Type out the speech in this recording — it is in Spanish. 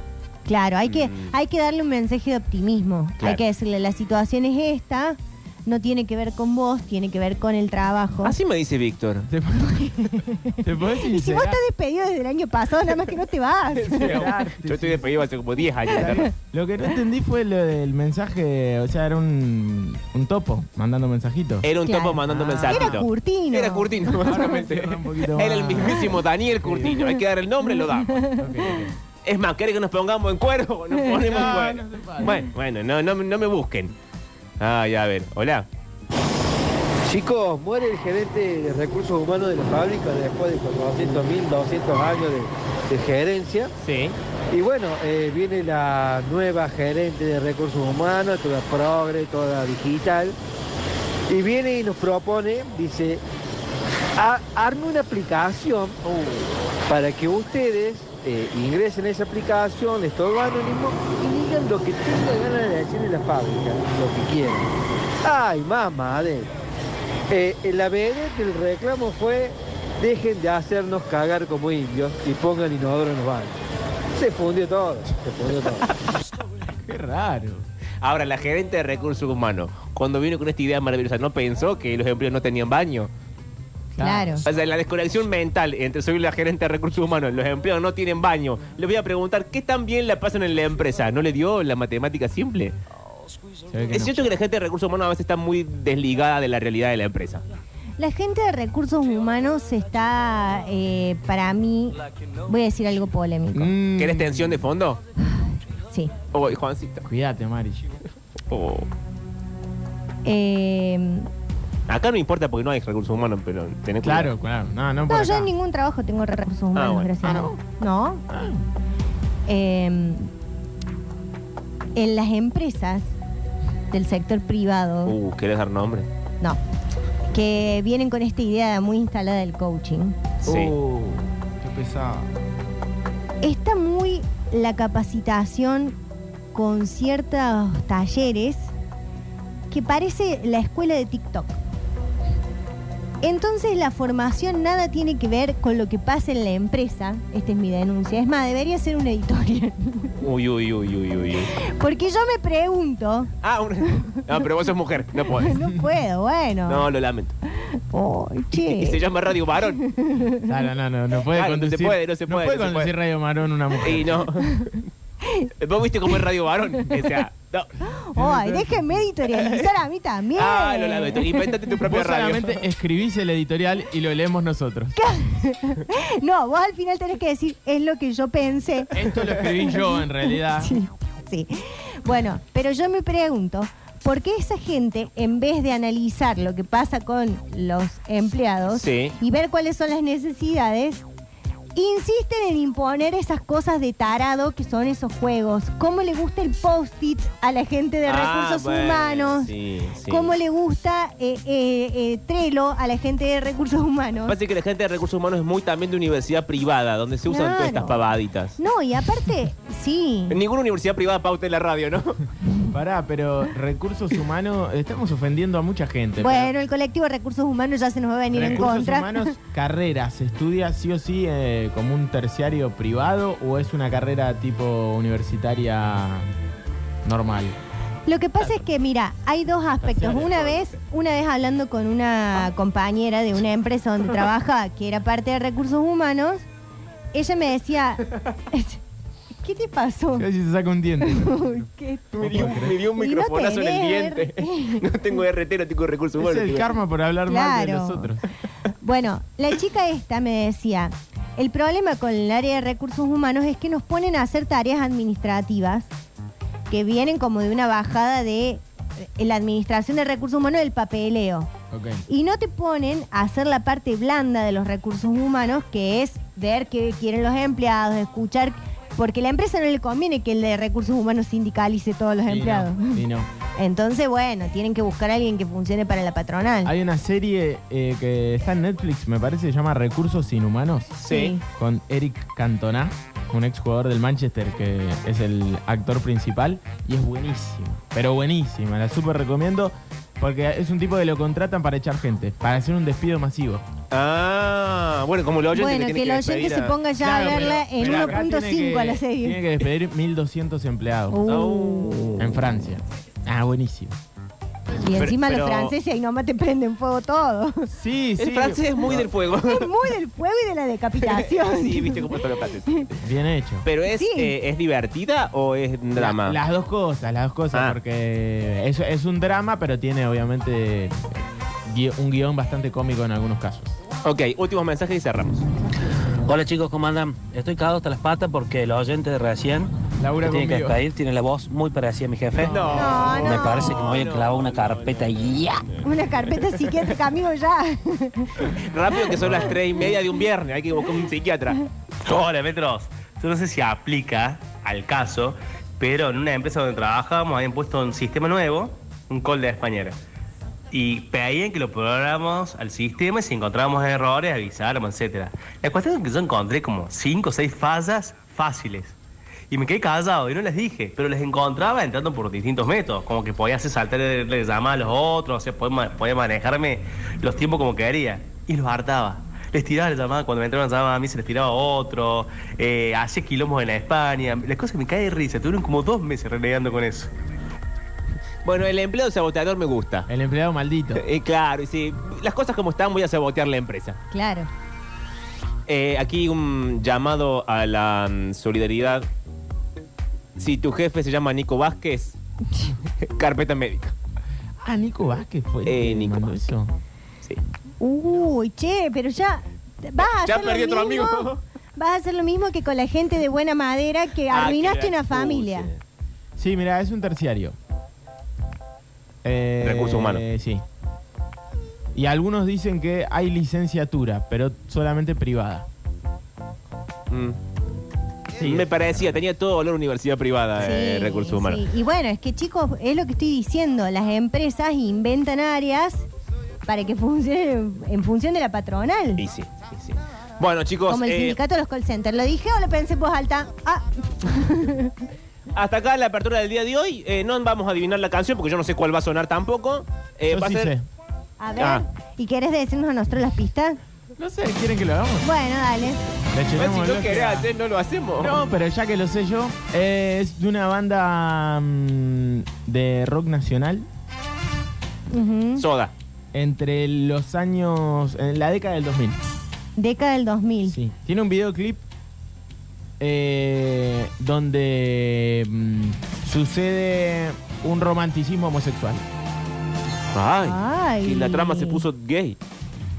Claro, hay que, Mm. hay que darle un mensaje de optimismo. Claro. Hay que decirle, la situación es esta, no tiene que ver con vos, tiene que ver con el trabajo. Así me dice Víctor. ¿Te, po- te podés y si vos sincerar? estás despedido desde el año pasado, nada más que no te vas. Yo estoy despedido hace como 10 años. ¿verdad? Lo que no entendí fue lo del mensaje. O sea, era un, un topo mandando mensajitos. Era un Claro. topo mandando Ah. mensajitos. Era Curtino. Era Curtino, básicamente. me cierra un poquito más. Era el mismísimo Daniel Curtino. Hay que dar el nombre, lo damos. Ok, ok. Es más, ¿querés que nos pongamos en cuero? Nos ponemos en No, cuero. no se pasa. bueno, bueno, no, no, no me busquen. Ay, a ver, hola. Chicos, muere el gerente de recursos humanos de la fábrica después de 400.000, 200 años de, de gerencia. Sí. Y bueno, eh, viene la nueva gerente de recursos humanos, toda progre, toda digital. Y viene y nos propone, dice, "Ha- arme una aplicación Oh. para que ustedes eh, ingresen a esa aplicación, les todo anónimo, y digan lo que tengan ganas de decir en la fábrica, lo que quieran. Ay, mamá, de Eh, la vedette del reclamo fue, dejen de hacernos cagar como indios y pongan inodoro en los baños. Se fundió todo, se fundió todo. Qué raro. Ahora, la gerente de recursos humanos, cuando vino con esta idea maravillosa, ¿no pensó que los empleados no tenían baño? Claro. O sea, la desconexión mental entre soy la gerente de recursos humanos, los empleados no tienen baño. Les voy a preguntar, ¿qué tan bien la pasan en la empresa? ¿No le dio la matemática simple? Se ve que Es no. cierto que la gente de recursos humanos a veces está muy desligada de la realidad de la empresa. La gente de recursos humanos está, eh, para mí, voy a decir algo polémico. Mm, ¿Querés tensión de fondo? Sí. Uy, Juancito. Cuídate, Mari. Oh. Eh, Acá no importa porque no hay recursos humanos, pero tenés cuidado. Claro, claro. No, no, por no, yo acá. en ningún trabajo tengo recursos humanos, bueno. gracias. a Dios. No. Eh, en las empresas del sector privado, Uh, ¿querés dar nombre? no, que vienen con esta idea muy instalada del coaching, Sí. Oh. Uh, qué pesado. está muy la capacitación con ciertos talleres que parece la escuela de TikTok. Entonces la formación nada tiene que ver con lo que pasa en la empresa. Esta es mi denuncia. Es más, debería ser una editorial. Uy, uy, uy, uy, uy. uy. Porque yo me pregunto, Ah, un- no, pero vos sos mujer, no podés. no puedo, bueno. No, lo lamento. Oh, Y se che. llama Radio Varón. Claro, no, no, no puede Claro, no se conducir. puede, no se puede, no se conducir puede. Radio Marón una mujer. Y no. ¿Vos viste cómo es Radio Varón? O sea, no. Ay, déjenme editorializar a mí también. Ah, lo lamento. Inventate tu propia Vos radio. solamente escribís el editorial y lo leemos nosotros. No, vos al final tenés que decir, es lo que yo pensé. Esto lo escribí yo en realidad. Sí, sí. Bueno, pero yo me pregunto, ¿por qué esa gente, en vez de analizar lo que pasa con los empleados Sí. y ver cuáles son las necesidades, insisten en imponer esas cosas de tarado que son esos juegos? ¿Cómo le gusta el post-it a la gente de Ah, recursos bueno, humanos? Sí, sí. ¿Cómo le gusta eh, eh, eh, Trello a la gente de recursos humanos? Pasa que la gente de recursos humanos es muy también de universidad privada, donde se usan todas Claro. estas pavaditas. No, y aparte, sí. En ninguna universidad privada pauta en la radio, ¿no? Pará, pero recursos humanos, estamos ofendiendo a mucha gente. Bueno, el colectivo de recursos humanos ya se nos va a venir pero en recursos contra. humanos, carrera, ¿se estudia sí o sí eh, como un terciario privado o es una carrera tipo universitaria normal? Lo que pasa es que, mira, hay dos aspectos. Parciales, Una todo. vez, una vez hablando con Ah. una compañera de una empresa donde trabaja, que era parte de recursos humanos, ella me decía, ¿Qué te Oh. pasó? Casi se saca un diente. ¿Qué? Me dio, un- me dio un Y no microfonazo en el tener. diente. No tengo RT, no tengo recursos es humanos. el karma por hablar mal de Claro. los otros. Bueno, la chica esta me decía, el problema con el área de recursos humanos es que nos ponen a hacer tareas administrativas que vienen como de una bajada de eh, la administración de recursos humanos del papeleo. Ok. Y no te ponen a hacer la parte blanda de los recursos humanos, que es ver qué quieren los empleados, escuchar, porque a la empresa no le conviene que el de recursos humanos sindicalice todos los Y no, empleados. y no. Entonces, bueno, tienen que buscar a alguien que funcione para la patronal. Hay una serie eh, que está en Netflix, me parece, se llama Recursos Inhumanos. Sí. Con Eric Cantona, un exjugador del Manchester que es el actor principal. Y es buenísimo, pero buenísima. La súper recomiendo porque es un tipo que lo contratan para echar gente, para hacer un despido masivo. Ah, bueno, como el oyente Bueno, que que, tiene el que oyente despedir se a- ponga ya a Claro, pero- verla en pero acá tiene 1.5 a que- la Tiene serie. que despedir 1.200 empleados Oh. Uh, en Francia. Ah, buenísimo. y Pero- encima pero- los franceses ahí nomás te prenden fuego todo. Sí, sí. El francés es muy del fuego. es muy del fuego y de la decapitación. sí, viste cómo son los franceses. Bien hecho. Pero es, Sí. eh, ¿es divertida o es un drama? La- las dos cosas, las dos cosas, Ah. porque es, es un drama, pero tiene obviamente gui- un guión bastante cómico en algunos casos. Ok, últimos mensajes y cerramos. Hola chicos, ¿cómo andan? Estoy cagado hasta las patas porque los oyentes de recién Laura que tienen que conmigo. despedir tienen la voz muy parecida a mi jefe. No, Me no. parece que me voy a clavar una carpeta y ya. Una carpeta psiquiátrica, amigo, ya. Rápido que son las tres y media de un viernes, hay que buscar un psiquiatra. Hola, Petros. Yo no sé si aplica al caso, pero en una empresa donde trabajábamos habían puesto un sistema nuevo, un call de española. Y pedían que lo programamos al sistema y si encontrábamos errores, avisáramos, etcétera. La cuestión es que yo encontré como cinco o seis fallas fáciles. Y me quedé callado y no les dije, pero les encontraba entrando por distintos métodos, como que podía hacer saltar el- la llamada a los otros, o sea, podía, ma- podía manejarme los tiempos como quería. Y los hartaba. Les tiraba la llamada, cuando me entraba una llamada a mí se les tiraba otro, eh, hacía quilombos en la España, las cosas me caen de risa, tuvieron como dos meses renegando con eso. Bueno, el empleado saboteador me gusta. El empleado maldito. Eh, claro, y si las cosas como están, voy a sabotear la empresa. Claro. Eh, aquí un llamado a la mm, solidaridad. Si tu jefe se llama Nico Vázquez, carpeta médica. Ah, Nico Vázquez fue. el Eh, que Nico mandó Vázquez. eso. Sí. Uy, che, pero ya. Vas a Ya hacer perdí lo otro mismo, amigo. Vas a hacer lo mismo que con la gente de buena madera que Ah, arruinaste que la- una familia. Uh, sí. Sí, mira, es un terciario. Eh, Recursos humanos. Sí. Y algunos dicen que hay licenciatura, pero solamente privada. Mm. Sí, me es- parecía, tenía todo olor a universidad privada, eh, Sí, recursos humanos. sí. Y bueno, es que chicos, es lo que estoy diciendo, las empresas inventan áreas para que funcionen en función de la patronal. Y sí, y sí. Bueno, chicos, Como el eh, sindicato de los call centers. ¿Lo dije o lo pensé en voz alta? Ah, hasta acá la apertura del día de hoy. Eh, no vamos a adivinar la canción porque yo no sé cuál va a sonar tampoco. Eh, Yo va a sí ser- sé. a ver. Ah. ¿Y querés decirnos a nosotros las pistas? No sé, ¿quieren que lo hagamos? Bueno, dale. Le Igual llenamos si el no bloque querés a- hacer, no lo hacemos. No, pero ya que lo sé yo, eh, es de una banda mm, de rock nacional Ujú. Soda. entre los años. en la década del 2000. Década del 2000. Sí. Tiene un videoclip eh, donde mm, sucede un romanticismo homosexual. Ay. Ay. Y la trama se puso gay.